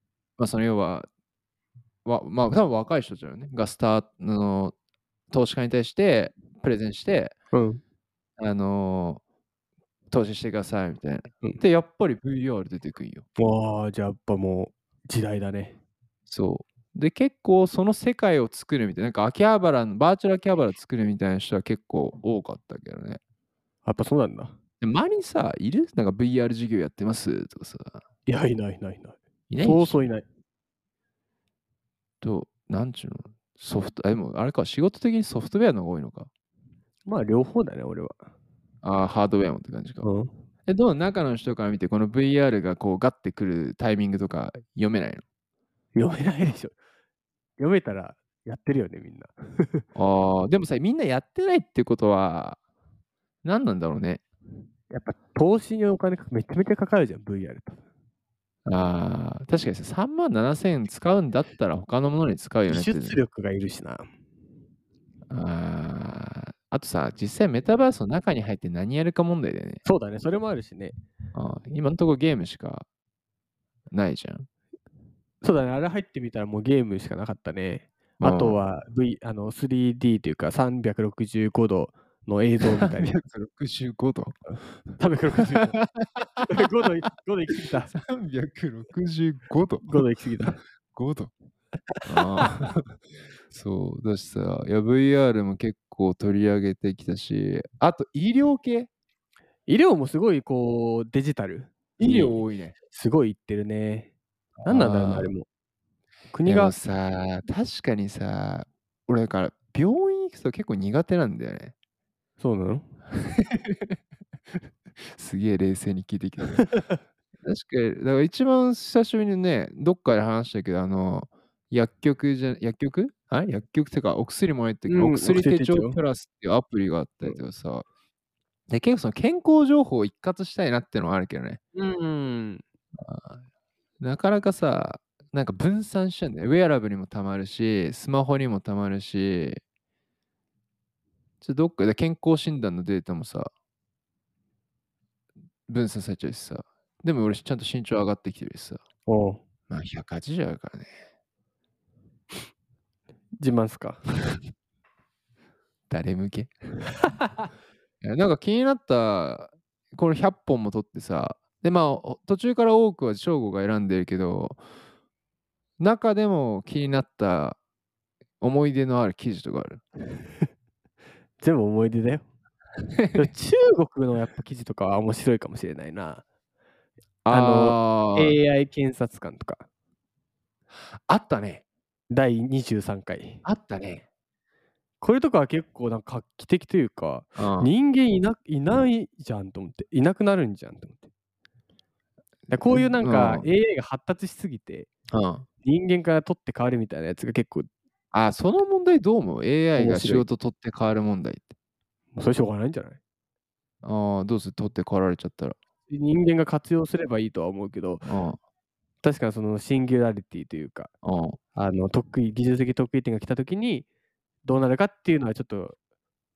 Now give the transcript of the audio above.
まあ、その要は、わまあ、多分若い人じゃよね、がスターあの投資家に対してプレゼンして、うん。あの投資してくださいみたいな。うんで、やっぱり VR 出てくるよ。わあ、じゃあやっぱもう時代だね。そう。で、結構その世界を作るみたいな、なんか秋葉原の、バーチャル秋葉原作るみたいな人は結構多かったけどね。やっぱそうなんだ。で周りにさ、いるなんか VR 授業やってますとかさ、いや、いないいないいない。いないそううそういない。と、なんちゅうのソフト、あでもあれか、仕事的にソフトウェアの方が多いのか。まあ、両方だね、俺は。あーハードウェアもって感じか。うん。え、どう中の人から見て、この VR がこうガッてくるタイミングとか読めない読めないでしょ。読めたらやってるよね、みんな。のああ、でもさ、みんなやってないってことは、何なんだろうね。やっぱ投資にお金かめちゃめちゃかかるじゃん、VR と。ああ、確かにさ、3万7千円使うんだったら他のものに使うよね技ってね。術力がいるしな。ああ、あとさ、実際メタバースの中に入って何やるか問題だよね。そうだね、それもあるしね。あー今のところゲームしかないじゃん。そうだね、あれ入ってみたらもうゲームしかなかったね。あとは、は v あの 3D というか365度の映像みたい な。 365度365度。5度い、5度行き過ぎた。 ?365 度5度行き過ぎた。 5度あーそうだしさいや VR も結構取り上げてきたしあと医療系医療もすごいこうデジタル。医療多いねすごい行ってるね。なんなんだろうあな、ーあれも。で国もが、さ確かにさ俺だから病院行くと結構苦手なんだよねそうなのすげえ冷静に聞いてきたね 確かにだから一番久しぶりにねどっかで話したけどあの薬局じゃ薬局あれ薬局ってかお薬もらえてくる、うんお薬手お薬手帳帳プラスっていうアプリがあったりとかさ、で結構その健康情報を一括したいなってのはあるけどねうん。なかなかさ、なんか分散しちゃうんだよ。ウェアラブにもたまるし、スマホにもたまるし、ちょっとどっかで健康診断のデータもさ、分散されちゃうしさ。でも俺ちゃんと身長上がってきてるしさ。おうまあ180あるからね。自慢っすか。誰向 けいやなんか気になったこれ100本も取ってさでまあお途中から多くは省吾が選んでるけど中でも気になった思い出のある記事とかある全部思い出だ よ。でも中国のやっぱ記事とかは面白いかもしれないな。あの AI 検察官とか、あったね第23回。あったね、これとかは結構なんか画期的というか、うん人間いないないじゃんと思って、いなくなるんじゃんと思って。だからこういうなんかうん AI が発達しすぎて、うん人間から取って変わるみたいなやつが結構、あその問題どう思う AI が面仕白い事取って変わる問題ってそれしょうがないんじゃないああどうする取って変わられちゃったら、人間が活用すればいいとは思うけど、うん確かにそのシンギュラリティというか、うん、あの得意技術的得意点が来た時にどうなるかっていうのはちょっと